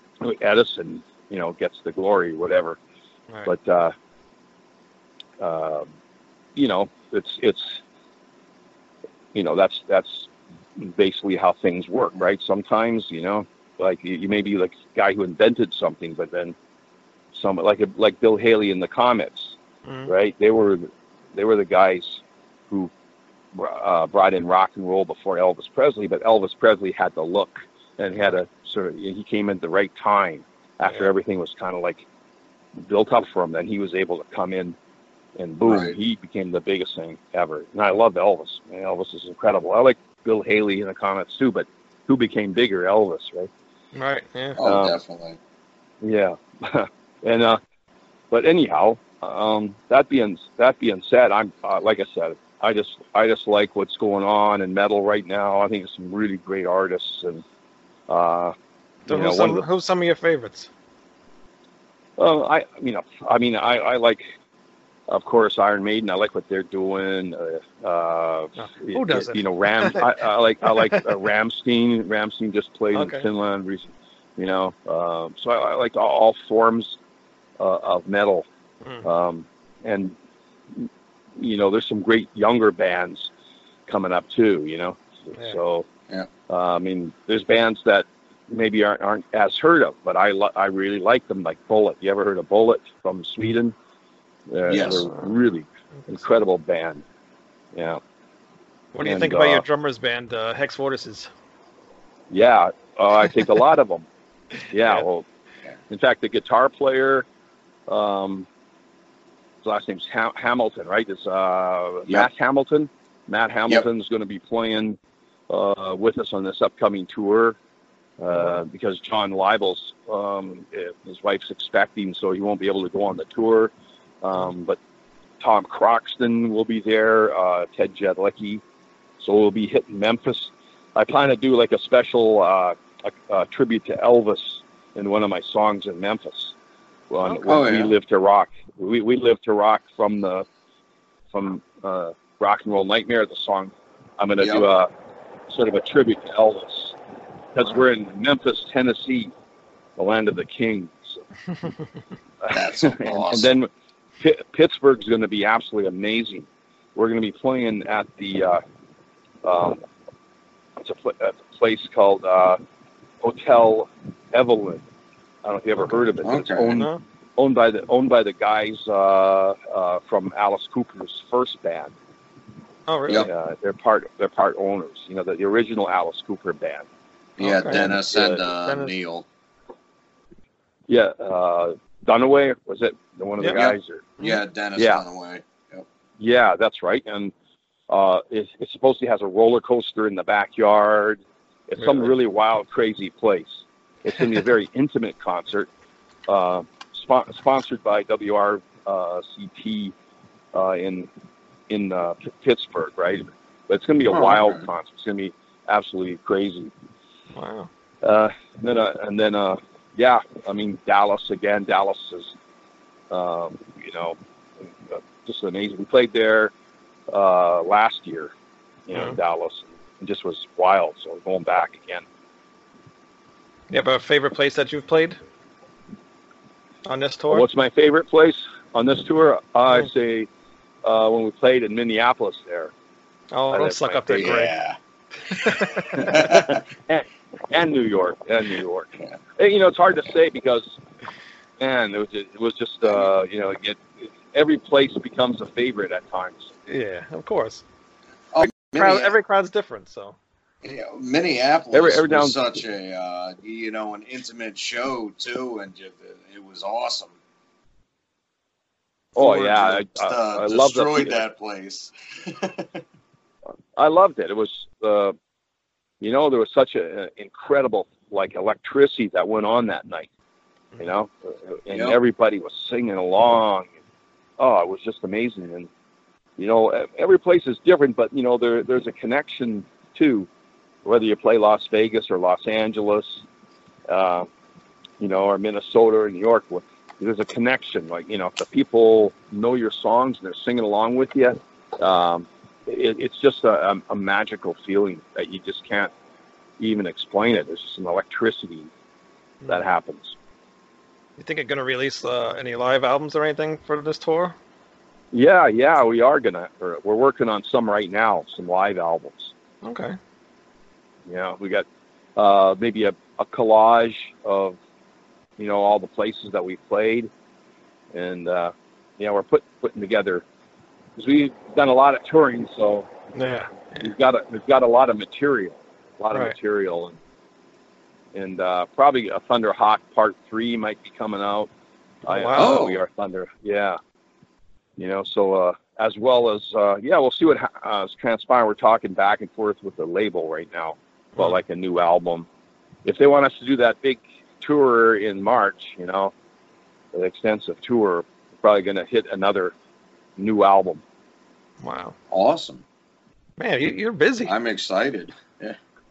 Edison, you know, gets the glory, whatever. right. but uh, uh, you know, it's it's you know that's that's basically how things work, right? Sometimes you know, like you, you may be like a guy who invented something, but then some like like Bill Haley and the Comets, Mhm. right? They were they were the guys who uh, brought in rock and roll before Elvis Presley, but Elvis Presley had the look and had a sort of he came at the right time after Yeah. everything was kind of like built up for him. Then he was able to come in and boom, Right. he became the biggest thing ever. And I love Elvis. Man, Elvis is incredible. I like Bill Haley and the Comets too, but who became bigger? Elvis, right? Right. Yeah. oh, Um, definitely. Yeah, and uh, but anyhow, um, that being that being said, I'm uh, like I said, I just I just like what's going on in metal right now. I think it's some really great artists, and uh, So you know, who's, some, of the- who's some of your favorites? uh, I you know I mean I I like. Of course, Iron Maiden. I like what they're doing. Uh, uh, who doesn't? You know, Ram. I, I like I like uh, Rammstein. Rammstein just played Okay. in Finland recently. You know, um, so I, I like all, all forms uh, of metal. Mm. Um, and you know, there's some great younger bands coming up too. You know, Yeah. so Yeah. uh, I mean, there's bands that maybe aren't, aren't as heard of, but I li- I really like them. Like Bullet. You ever heard of Bullet from Sweden? They're, Yes. they're a really incredible band. Yeah, What do you And, think about uh, your drummer's band, uh, Hex Vortices? yeah. Uh, I think a lot of them. Yeah. Yeah. Well, in fact, the guitar player, um, his last name's ha- Hamilton, right? It's uh, Yep. Matt Hamilton. Matt Hamilton's going to be playing uh, with us on this upcoming tour. uh, because John Libel's um, eh, his wife's expecting, so he won't be able to go on the tour. Um, but Tom Croxton will be there, uh, Ted Jedlicki, so we'll be hitting Memphis. I plan to do like a special uh, a, a tribute to Elvis in one of my songs in Memphis. On, Okay. Oh, we yeah. live to rock. We we live to rock from the from uh, Rock and Roll Nightmare. The song I'm going to do a sort of a tribute to Elvis because we're in Memphis, Tennessee, the land of the kings. That's and, awesome. and then P- Pittsburgh's going to be absolutely amazing. We're going to be playing at the uh, um, it's a, pl- a place called uh, Hotel Evelyn. I don't know if you ever heard of it. but It's Okay. owned No? Owned by the owned by the guys uh, uh, from Alice Cooper's first band. Oh, really? Yep. Uh, they're part they're part owners. You know, the, the original Alice Cooper band. yeah, Okay. Dennis and uh, Dennis. Neal. Yeah, uh, Dunaway was it? The one of the Yep. guys. Or, Yeah, Dennis Yeah. Dunaway. Yeah, that's right. And uh, it, it supposedly has a roller coaster in the backyard. It's some Really? really wild, crazy place. It's going to be a very intimate concert, uh, spo- sponsored by WRCT uh, in in uh, P- Pittsburgh, right? But it's going to be a Oh, wild okay. concert. It's going to be absolutely crazy. Wow. Uh, and then, uh, and then, uh, yeah, I mean Dallas again. Dallas is, um, you know, uh, just amazing. We played there uh, last year, you know, in Dallas, and just was wild. So we're going back again. You have a favorite place that you've played on this tour? What's my favorite place on this tour? I Mm. say uh, when we played in Minneapolis there, oh, I don't that's suck up there, Greg. Yeah. and New York, and New York. Yeah. You know, it's hard to say because, man, it was it was just uh, you know, it, every place becomes a favorite at times. yeah, of course. Oh, Crowd, every crowd's different, so. You know, Minneapolis Every- every was down- such a uh, you know an intimate show too, and just, it was awesome. Oh Ford yeah, I, just, I, uh, I love the destroyed that place. I loved it. It was, uh, you know, there was such an incredible like electricity that went on that night. You know, and Yep. everybody was singing along. Oh, it was just amazing. And you know, every place is different, but you know, there there's a connection too. Whether you play Las Vegas or Los Angeles, uh, you know, or Minnesota or New York, there's a connection. Like you know, if the people know your songs and they're singing along with you, um, it, it's just a, a, magical feeling that you just can't even explain it. There's just an electricity that happens. You think you're going to release uh, any live albums or anything for this tour? Yeah, yeah, we are gonna. We're working on some right now, some live albums. Okay. Yeah, we got uh, maybe a, a collage of you know all the places that we played, and uh, yeah, we're put, putting together because we've done a lot of touring, so Yeah. we've got a, we've got a lot of material, a lot of Right. material, and and uh, probably a Thunder Hawk Part Three might be coming out. I, wow. uh, we are Thunder, yeah. You know, so uh, as well as uh, yeah, we'll see what ha- uh, is transpiring. We're talking back and forth with the label right now about Hmm. like a new album. If they want us to do that big tour in March, you know, an extensive tour, we're probably going to hit another new album. Wow. awesome. Man, you, you're busy. I'm excited. Yeah,